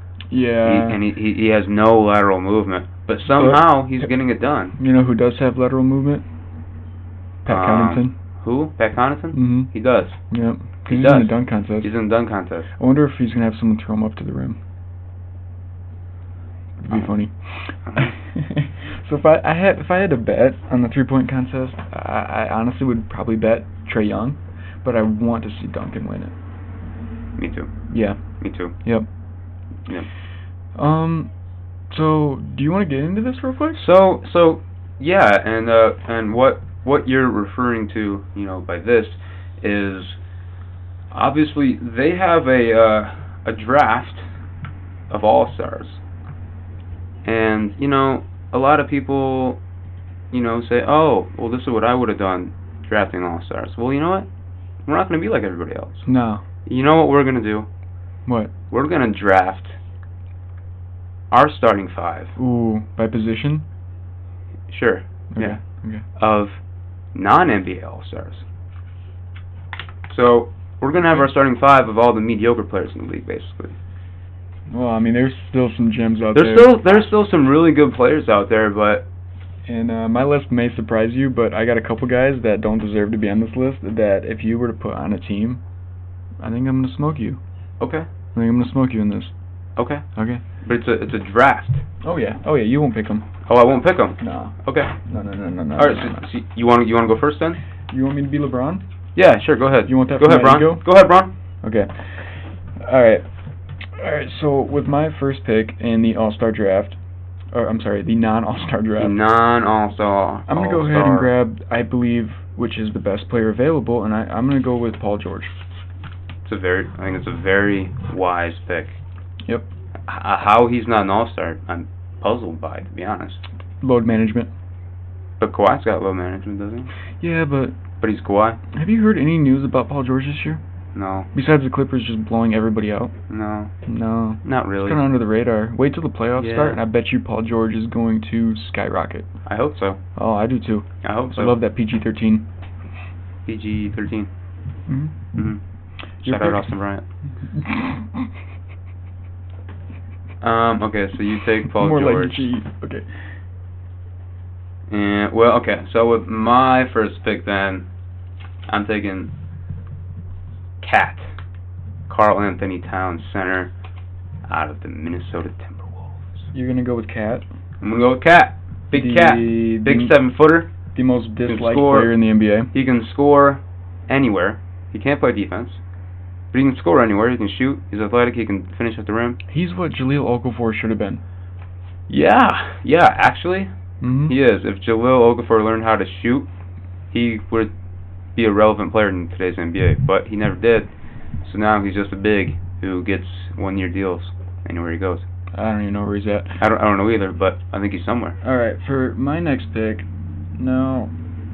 yeah. he, and he, he he has no lateral movement. But somehow he's getting it done. you know who does have lateral movement? Pat Um, Connaughton. Who? Pat Connaughton? Mm-hmm. He does. Yep. 'Cause he he's in does. the dunk contest. He's in the dunk contest. I wonder if he's gonna have someone throw him up to the rim. It'd be Uh, funny. so if I, I had if I had to bet on the three point contest, I, I honestly would probably bet Trey Young, but I want to see Duncan win it. Me too. Yeah. Me too. Yep. Yep. Um. So do you want to get into this real quick? So so yeah, and uh, and what what you're referring to, you know, by this is obviously they have a uh, a draft of all stars, and you know a lot of people, you know, say, oh, well, this is what I would have done drafting all stars. Well, you know what? We're not going to be like everybody else. No. You know what we're going to do? What? We're going to draft our starting five. Ooh. By position? Sure. Okay. Yeah. Uh, Okay. of non NBA All Stars. So we're gonna have our starting five of all the mediocre players in the league, basically. Well, I mean, there's still some gems out There's there. still there's still some really good players out there, but And uh, my list may surprise you, but I got a couple guys that don't deserve to be on this list. That if you were to put on a team, I think I'm gonna smoke you. okay, I think I'm gonna smoke you in this. okay. Okay. But it's a it's a draft. Oh yeah. Oh yeah. You won't pick them. Oh, I won't pick them. No. Okay. No. No. No. No. No. All right. no, no. So, so you want you want to go first then? you want me to be LeBron? Yeah, sure. Go ahead. You want that Go for ahead, my Bron. ego? Go ahead, Bron. Okay. All right. All right. So with my first pick in the All Star draft, or I'm sorry, the non All Star draft, Non All Star. I'm gonna go ahead and grab I believe which is the best player available, and I, I'm gonna go with Paul George. It's a very I think it's a very wise pick. Yep. H- how he's not an All Star, I'm puzzled by to be honest. Load management. But Kawhi's got low management, doesn't he? Yeah, but But he's Kawhi. Have you heard any news about Paul George this year? No, Besides the Clippers just blowing everybody out. no, No. not It's really. kind of under the radar. Wait till the playoffs Yeah. start, and I bet you Paul George is going to skyrocket. I hope so. Oh, I do too. I hope so. I love that PG-13. PG 13. hmm hmm Your Shout out pick. Austin Bryant. Um, okay, so you take Paul More George. like G. Okay. And well, okay. So with my first pick, then I'm taking Cat, Carl Anthony Towns, center, out of the Minnesota Timberwolves. You're gonna go with Cat. I'm gonna go with Cat, big the, Cat, big the, seven footer. The most disliked score. player in the NBA. He can score anywhere. He can't play defense, but he can score anywhere. He can shoot. He's athletic. He can finish at the rim. He's what Jaleel Okafor should have been. Yeah, yeah. Actually, hmm He is. If Jalil Okafor learned how to shoot, he would be a relevant player in today's NBA, but he never did. So now he's just a big who gets one year deals anywhere he goes. I don't even know where he's at. I don't, I don't know either, but I think he's somewhere. All right, for my next pick, no,